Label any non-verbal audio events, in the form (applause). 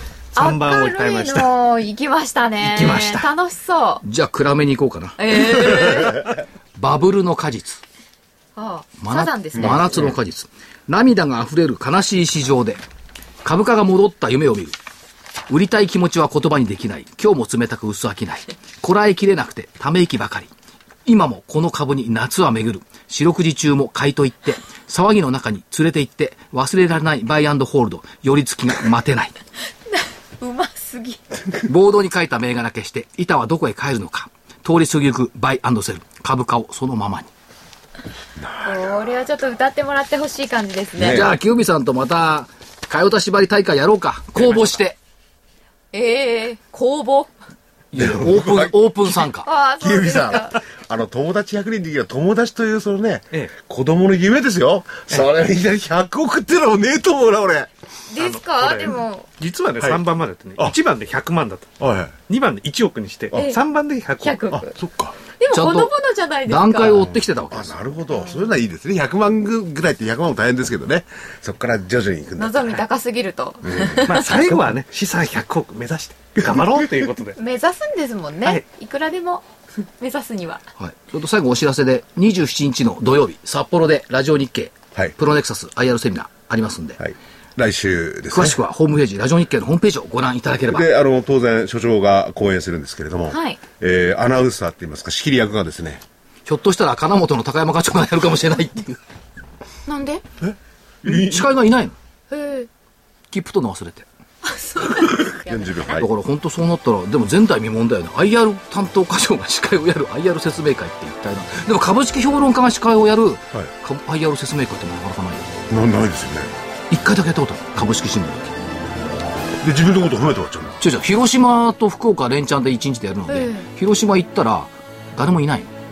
3番を歌いました。明るいの、行きましたね。行きました楽しそう。じゃあ暗めに行こうかな。え (laughs) え。バブルの果実。ああ、真サ夏ザンですね。真夏の果実。涙が溢れる悲しい市場で、株価が戻った夢を見る。売りたい気持ちは言葉にできない。今日も冷たく薄飽きない。こらえきれなくてため息ばかり。今もこの株に夏は巡る。四六時中も買いと言って、騒ぎの中に連れて行って、忘れられないバイアンドホールド、寄り付きが待てない。うますぎ。ボードに書いた銘柄消して、板はどこへ帰るのか。通り過ぎゆくバイアンドセル。株価をそのままに。これはちょっと歌ってもらってほしい感じですね。じゃあ、清美さんとまた、替え歌縛り大会やろうか。公募して。ええ、公募。いやオープン、オープン参加。ああ、キそうユでビすかさ。ん、あの、友達100人できる友達という、そのね、ええ子供の夢ですよ。それにいきなり100億ってのもねえと思うな、俺。はですあのこかれでも、実はね、はい3番までってね、あ1番で100万だった。い。 2番で1億にして、ええ3番で100億。 100あ億、。そっか。でも、ちゃんほとのぼのじゃないですか。段階を追ってきてたわけあ、です。なるほど。そういうのはいいですね。100万ぐらいって100万も大変ですけどね。そこから徐々に行くんだ。望み高すぎると。。まあ最後はね、資産100億目指して、頑張ろうということで目指すんですもんね、はいい、くらでも目指すにははい。それと最後お知らせで、27日の土曜日、札幌でラジオ日経、はいプロネクサス IR セミナーありますんで、はい。来週です詳ね。しくはホームページ、ラジオ日経のホームページをご覧いただければ。で、あの、当然、所長が講演するんですけれども、はいえーアナウンサーって言いますか、仕切り役がですね、ひょっとしたら、金本の高山課長がやるかもしれない (laughs) っていなんでへう。司会がいないの。え切符取るの忘れて。 40秒。はだいか。ら本当そうなったら、でも前代未聞だよね。IR 担当課長が司会をやる IR 説明会って一体な。でも株式評論家が司会をやる、か IR 説明会ってなかなかないよね。なないですよね。一回だけやったことある。株式新聞の時。で、自分のこと褒めて終わっちゃうんだ。違う違う広島と福岡連チャンで1日でやるので、ええ広島行ったら誰もいないの